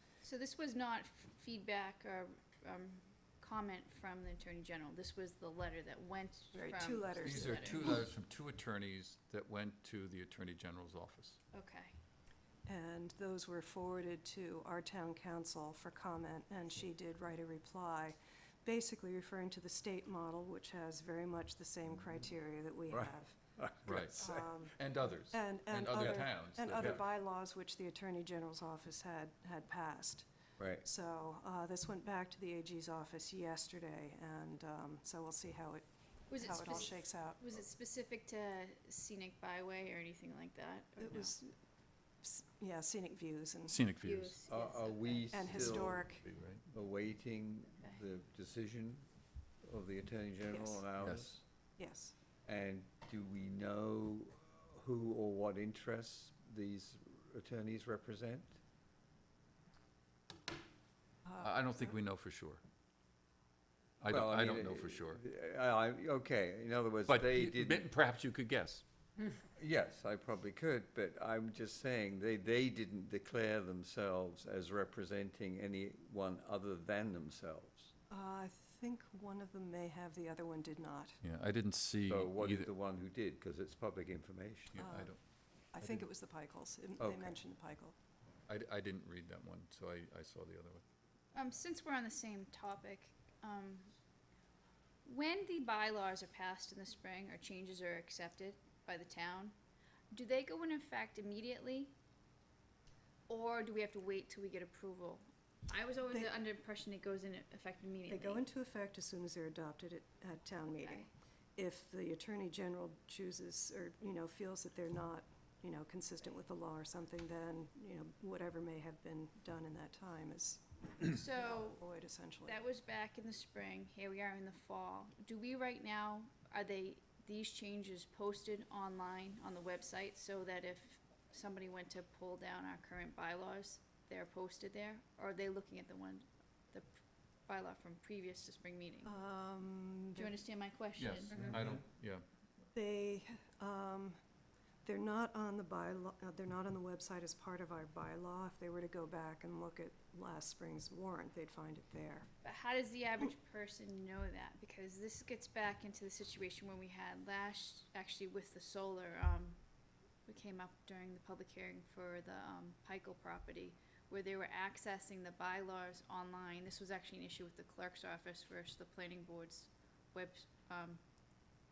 So this was not f- feedback or um, comment from the Attorney General. This was the letter that went from. Right, two letters. Just There's These the are letter. two letters from two attorneys that went to the Attorney General's office. Okay. And those were forwarded to our town council for comment, and she did write a reply, basically referring to the state model, which has very much the same criteria that we Right. have. Right. Uh, Um, And others. And, and other other, towns. and that other have- bylaws which the Attorney General's office had, had passed. Right. So uh, this went back to the AG's office yesterday, and um, so we'll see how it, Was it how it all spec- shakes out. Was it specific to scenic byway or anything like that? or It no? was, s- yeah, scenic views and, Scenic views. Views, Are, yes, are okay. we and still historic. Right. awaiting Okay. the decision of the Attorney General Yes. on ours? Yes. Yes. And do we know who or what interests these attorneys represent? Uh, I I don't think we know for sure. I don't, Well, I mean, don't know for uh, sure. uh, I, okay, in other words, But they you- didn't, perhaps you could guess. yes, I probably could, but I'm just saying, they, they didn't declare themselves as representing anyone other than themselves. uh, I think one of them may have, the other one did not. Yeah, I didn't see So what either. is the one who did, because it's public information. Yeah, I Uh, don't, I think it was the Pikel's. It- They Okay. mentioned the Pikel. I d- I didn't read that one, so I, I saw the other one. Um, since we're on the same topic, um, when the bylaws are passed in the spring or changes are accepted by the town, do they go into effect immediately? Or do we have to wait till we get approval? I was always They- under impression it goes into effect They immediately. go into effect as soon as they're adopted at, at town meeting. Okay. If the Attorney General chooses, or, you know, feels that they're not, you know, consistent with the law or something, then, you know, whatever may have been done in that time is So, void essentially. That was back in the spring, here we are in the fall. Do we right now, are they, these changes posted online on the website so that if somebody went to pull down our current bylaws, they're posted there? Or are they looking at the one, the p- bylaw from previous to spring meeting? Uh, Um, Do you understand my question? Yes, I don't, yeah. They, um, they're not on the bylaw, uh, they're not on the website as part of our bylaw. If they were to go back and look at last spring's warrant, they'd find it there. But how does the average person know that? Because this gets back into the situation when we had last, actually with the solar, um, we came up during the public hearing for the, um, Pikel property, where they were accessing the bylaws online. This was actually an issue with the clerk's office versus the planning board's web, um,